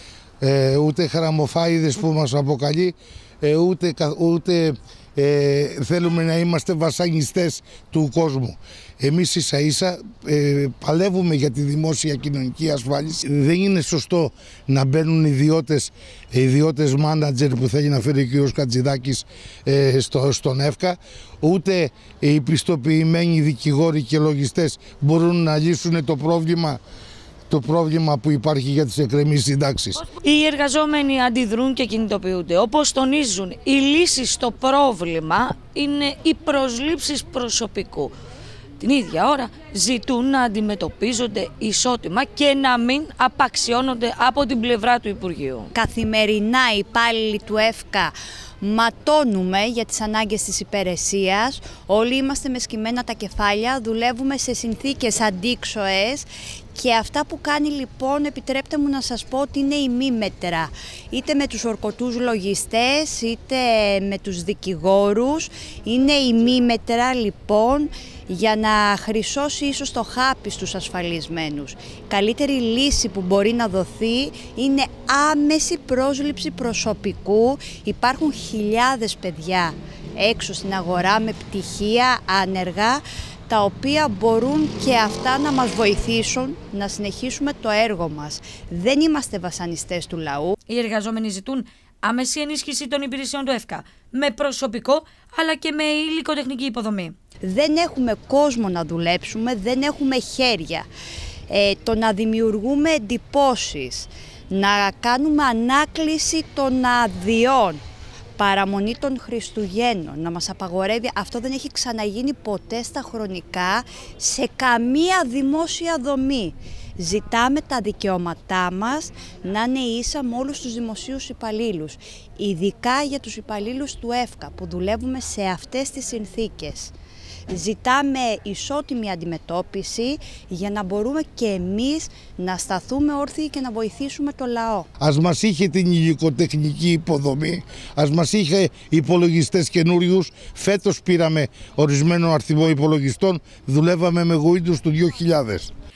ε, ούτε χαραμοφάιδες που μας αποκαλεί, ε, ούτε, ούτε ε, θέλουμε να είμαστε βασανιστές του κόσμου. Εμείς ίσα ίσα ε, παλεύουμε για τη δημόσια κοινωνική ασφάλιση. Δεν είναι σωστό να μπαίνουν ιδιώτες, ιδιώτες μάνατζερ που θέλει να φέρει ο κ. Κατζηδάκης ε, στο, στον ΕΦΚΑ, ούτε οι πιστοποιημένοι δικηγόροι και λογιστές μπορούν να λύσουν το πρόβλημα το πρόβλημα που υπάρχει για τις εκκρεμείς συντάξεις. Οι εργαζόμενοι αντιδρούν και κινητοποιούνται. Όπως τονίζουν, η λύση στο πρόβλημα είναι οι προσλήψεις προσωπικού. Την ίδια ώρα ζητούν να αντιμετωπίζονται ισότιμα και να μην απαξιώνονται από την πλευρά του Υπουργείου. Καθημερινά οι υπάλληλοι του ΕΦΚΑ ματώνουμε για τις ανάγκες της υπηρεσίας. Όλοι είμαστε με σκυμμένα τα κεφάλια, δουλεύουμε σε συνθήκες αντίξωες και αυτά που κάνει λοιπόν, επιτρέπτε μου να σας πω ότι είναι ημίμετρα. Είτε με τους ορκωτούς λογιστές, είτε με τους δικηγόρους. Είναι ημίμετρα λοιπόν για να χρυσώσει ίσως το χάπι στους ασφαλισμένους. Καλύτερη λύση που μπορεί να δοθεί είναι άμεση πρόσληψη προσωπικού. Υπάρχουν χιλιάδες παιδιά έξω στην αγορά με πτυχία άνεργα τα οποία μπορούν και αυτά να μας βοηθήσουν να συνεχίσουμε το έργο μας. Δεν είμαστε βασανιστές του λαού. Οι εργαζόμενοι ζητούν άμεση ενίσχυση των υπηρεσιών του ΕΦΚΑ με προσωπικό αλλά και με υλικοτεχνική υποδομή. Δεν έχουμε κόσμο να δουλέψουμε, δεν έχουμε χέρια. Ε, το να δημιουργούμε εντυπώσεις, να κάνουμε ανάκληση των αδειών, παραμονή των Χριστουγέννων, να μας απαγορεύει, αυτό δεν έχει ξαναγίνει ποτέ στα χρονικά σε καμία δημόσια δομή. Ζητάμε τα δικαιώματά μας να είναι ίσα με όλους τους δημοσίους υπαλλήλους, ειδικά για τους υπαλλήλους του ΕΦΚΑ που δουλεύουμε σε αυτές τις συνθήκες. Ζητάμε ισότιμη αντιμετώπιση για να μπορούμε και εμείς να σταθούμε όρθιοι και να βοηθήσουμε το λαό. Ας μας είχε την υλικοτεχνική υποδομή, ας μας είχε υπολογιστές καινούριους. Φέτος πήραμε ορισμένο αριθμό υπολογιστών, δουλεύαμε με Windows του 2000.